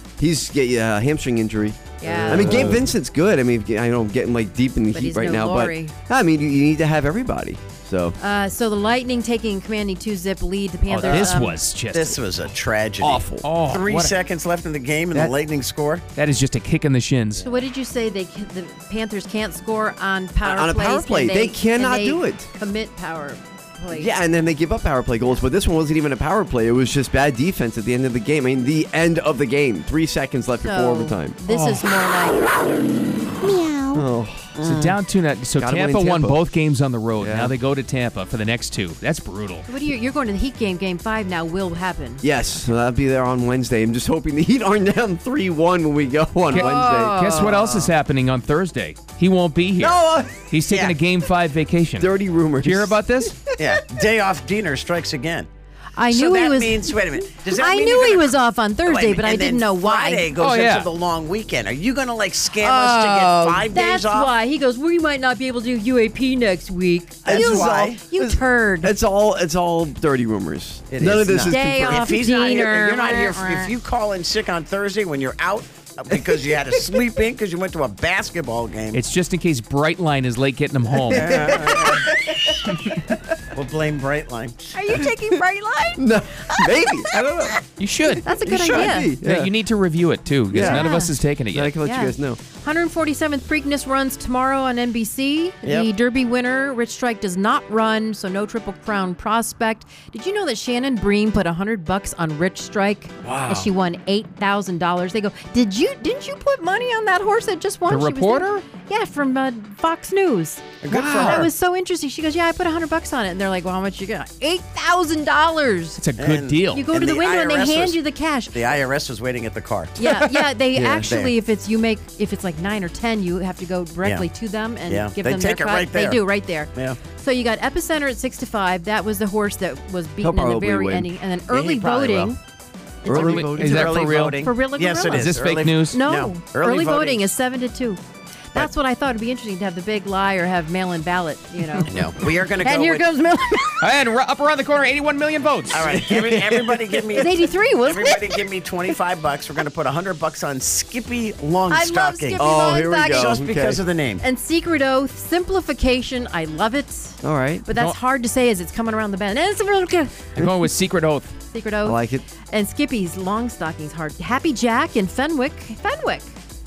He's get yeah, a hamstring injury. Yeah. I mean, Gabe Oh. Vincent's good. I mean, I know I'm getting like deep in the But Heat he's right no now, Lowry. but I mean, you, you need to have everybody. So Uh, so the Lightning taking a commanding two zip lead. The Oh, Panthers. um, this Oh, was a tragedy. Awful. Oh, Three what a- seconds left in the game, and That- the Lightning score. That is just a kick in the shins. So what did you say? They ca- the Panthers can't score on power On a plays, power and play. They and cannot they do it. Commit power plays. Yeah, and then they give up power play goals, but this one wasn't even a power play. It was just bad defense at the end of the game. I mean, the end of the game. Three seconds left before So, overtime. This is Oh. more like meow. Oh. So down two net. So Gotta Tampa, win in won Tampa. both games on the road. Now they go to Tampa for the next two. That's brutal. What are you? You're going to the Heat game. Game five now will happen. Yes, so that'll be there on Wednesday. I'm just hoping the Heat aren't down 3 1 when we go on Gu- Wednesday. Guess what else is happening on Thursday? He won't be here. No, uh, he's taking a game five vacation. Dirty rumors. Did you hear about this? yeah, day off. Diener strikes again. I So knew he that was. means- wait a minute. Does that I mean knew you're he gonna- was off on Wait a Thursday, minute, but I and didn't then know why. Friday Oh, goes into the long weekend. Are you going to like scam us to Oh, get five that's days off? why he goes. We might not be able to do UAP next week. That's you, why. You turd. It's all it's all dirty rumors. None is of this not. is Day confirmed. off If he's not Diener. here, you're not here. Wah, wah. If you call in sick on Thursday when you're out uh, because you had to sleep in because you went to a basketball game, It's just in case Brightline is late getting him home. We'll blame Brightline. Are you taking Brightline? no, maybe I don't know. You should. That's a good idea. Yeah, you need to review it too because Yeah. none of us has taken it yet. I can let Yeah. you guys know. 147th Preakness runs tomorrow on NBC. The Yep. Derby winner, Rich Strike, does not run, so no Triple Crown prospect. Did you know that Shannon Bream put 100 bucks on Rich Strike? Wow. And she won $8,000. They go, "Did you didn't you put money on that horse that just won?" The She was reporter? yeah, from uh, Fox News. Good for That her. was so interesting. She goes, "Yeah, I put 100 bucks on it." And they're like, "Well, how much you got?" $8,000. It's a good And- deal. You go And to the, the window and IRS they hand was- you the cash. The IRS was waiting at the car. Yeah, yeah. They Yeah, actually, they- if it's you make, if it's like nine or ten, you have to go directly Yeah. to them and Yeah, give they them take their it cut. right They there. do right there. Yeah. So you got epicenter at six to five. That was the horse that was beaten in the probably very win. ending, and then Yeah, he early probably voting. will. It's a re- Is that for real? For real and Yes, it gorilla. is. Is this fake Early- news? No, No. early, Early voting. voting. is seven to two. That's what I thought would be interesting to have the big lie or have mail-in ballot. You know. No, we are going to go. and here with- comes mail-in. And ru- up around the corner, 81 million votes. All right, every- everybody, give me. It's 83, wasn't it? Everybody, give me twenty-five bucks. We're going to put hundred bucks on Skippy Longstocking. I love Skippy Oh, here we Longstocking. go. Just Okay. because of the name. And secret oath simplification. I love it. All right. But that's Don't- hard to say as it's coming around the bend. And it's really good. I'm going with secret oath. Secret Oath. I like it. And Skippy's long stockings hard. Happy Jack and Fenwick. Fenwick.